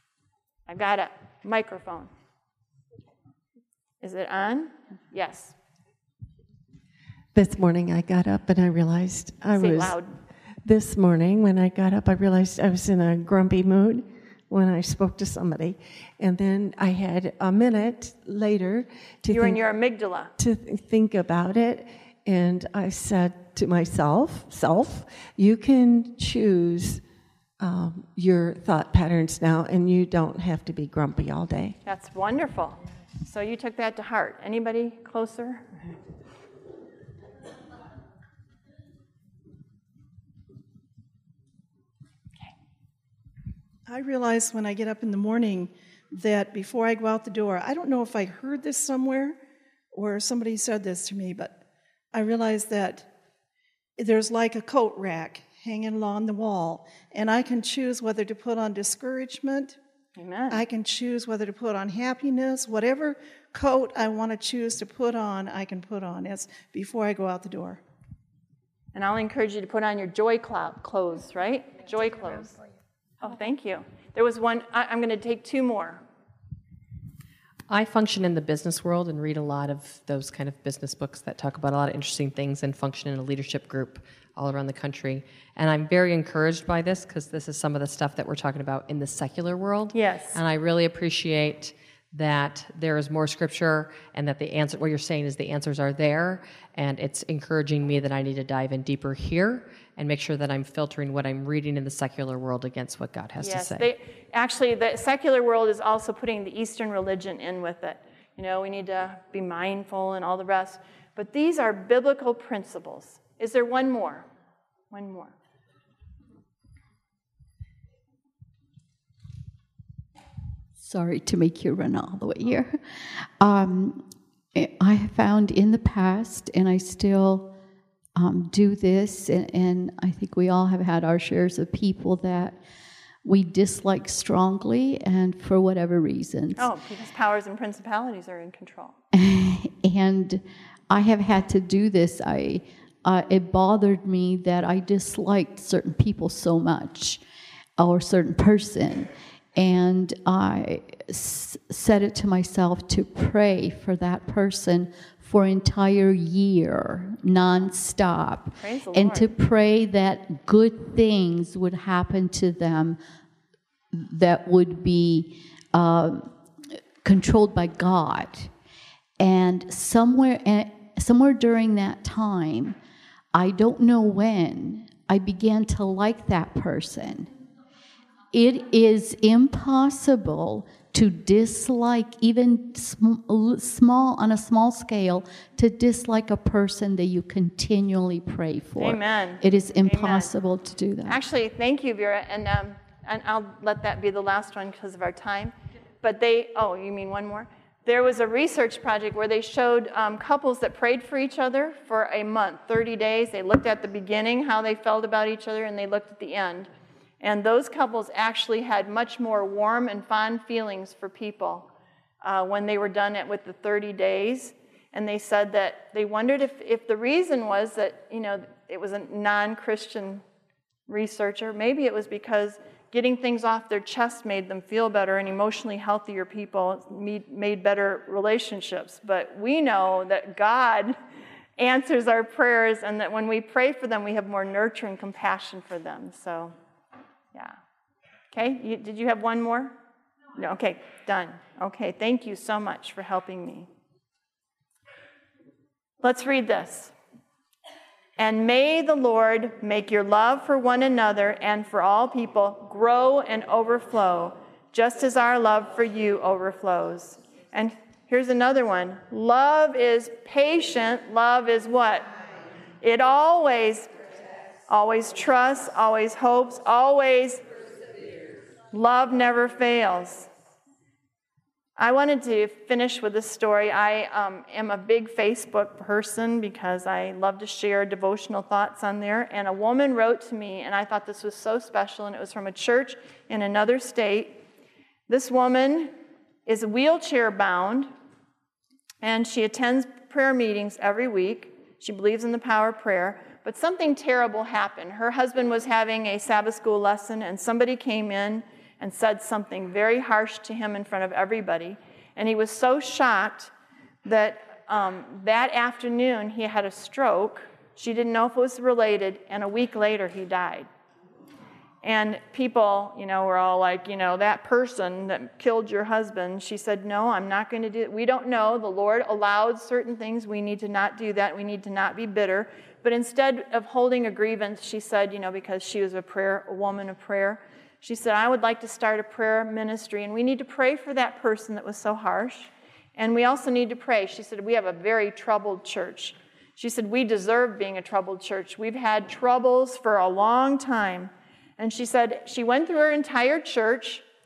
I've got a microphone. Is it on? Yes. This morning I got up and I realized I Say was. loud. This morning when I got up, I realized I was in a grumpy mood. when I spoke to somebody. And then I had a minute later to You're in your amygdala. to th- think about it. And I said to myself, self, you can choose um, your thought patterns now, and you don't have to be grumpy all day. That's wonderful. So you took that to heart. Anybody closer? I realize when I get up in the morning that before I go out the door, I don't know if I heard this somewhere or somebody said this to me, but I realize that there's like a coat rack hanging along the wall, and I can choose whether to put on discouragement. Amen. I can choose whether to put on happiness, whatever coat I want to choose to put on, I can put on. It's before I go out the door. And I'll encourage you to put on your joy cloud clothes, right? Joy clothes. Oh, thank you. There was one, I, I'm going to take two more. I function in the business world and read a lot of those kind of business books that talk about a lot of interesting things and function in a leadership group all around the country. And I'm very encouraged by this because this is some of the stuff that we're talking about in the secular world. Yes. And I really appreciate that there is more scripture and that the answer what you're saying is the answers are there and it's encouraging me that I need to dive in deeper here and make sure that I'm filtering what I'm reading in the secular world against what God has Yes, to say. they, actually, the secular world is also putting the Eastern religion in with it. You know, we need to be mindful and all the rest. But these are biblical principles. Is there one more? One more. Sorry to make you run all the way here. Um, I have found in the past, and I still um, do this, and, and I think we all have had our shares of people that we dislike strongly, and for whatever reasons. Oh, because powers and principalities are in control. and I have had to do this. I uh, it bothered me that I disliked certain people so much, or a certain person, and I s- said it to myself to pray for that person for entire year, nonstop, and Lord. to pray that good things would happen to them that would be um, controlled by God. And somewhere, eh, somewhere during that time, I don't know when, I began to like that person. It is impossible to dislike, even sm- small, on a small scale, to dislike a person that you continually pray for. Amen. It is impossible to do that. Actually, thank you, Vera, and um, and I'll let that be the last one because of our time. But they, oh, you mean one more? There was a research project where they showed um, couples that prayed for each other for a month, 30 days. They looked at the beginning, how they felt about each other, and they looked at the end. And those couples actually had much more warm and fond feelings for people uh, when they were done it with the 30 days. And they said that they wondered if, if the reason was that, you know, it was a non Christian researcher. Maybe it was because getting things off their chest made them feel better and emotionally healthier people made, made better relationships. But we know that God answers our prayers and that when we pray for them, we have more nurture and compassion for them. So, yeah. Okay, you, did you have one more? No, okay, done. Okay, thank you so much for helping me. Let's read this. And may the Lord make your love for one another and for all people grow and overflow, just as our love for you overflows. And here's another one love is patient. Love is what? It always, always trusts, always hopes, always. Love never fails. I wanted to finish with this story. I um, am a big Facebook person because I love to share devotional thoughts on there. And a woman wrote to me, and I thought this was so special, and it was from a church in another state. This woman is wheelchair bound, and she attends prayer meetings every week. She believes in the power of prayer. But something terrible happened. Her husband was having a Sabbath school lesson, and somebody came in and said something very harsh to him in front of everybody. And he was so shocked that um, that afternoon he had a stroke. She didn't know if it was related, and a week later he died. And people, you know, were all like, you know, that person that killed your husband. She said, No, I'm not going to do it. We don't know. The Lord allowed certain things. We need to not do that. We need to not be bitter. But instead of holding a grievance, she said, you know, because she was a prayer, a woman of prayer, she said, I would like to start a prayer ministry, and we need to pray for that person that was so harsh. And we also need to pray. She said, We have a very troubled church. She said, We deserve being a troubled church. We've had troubles for a long time. And she said she went through her entire church,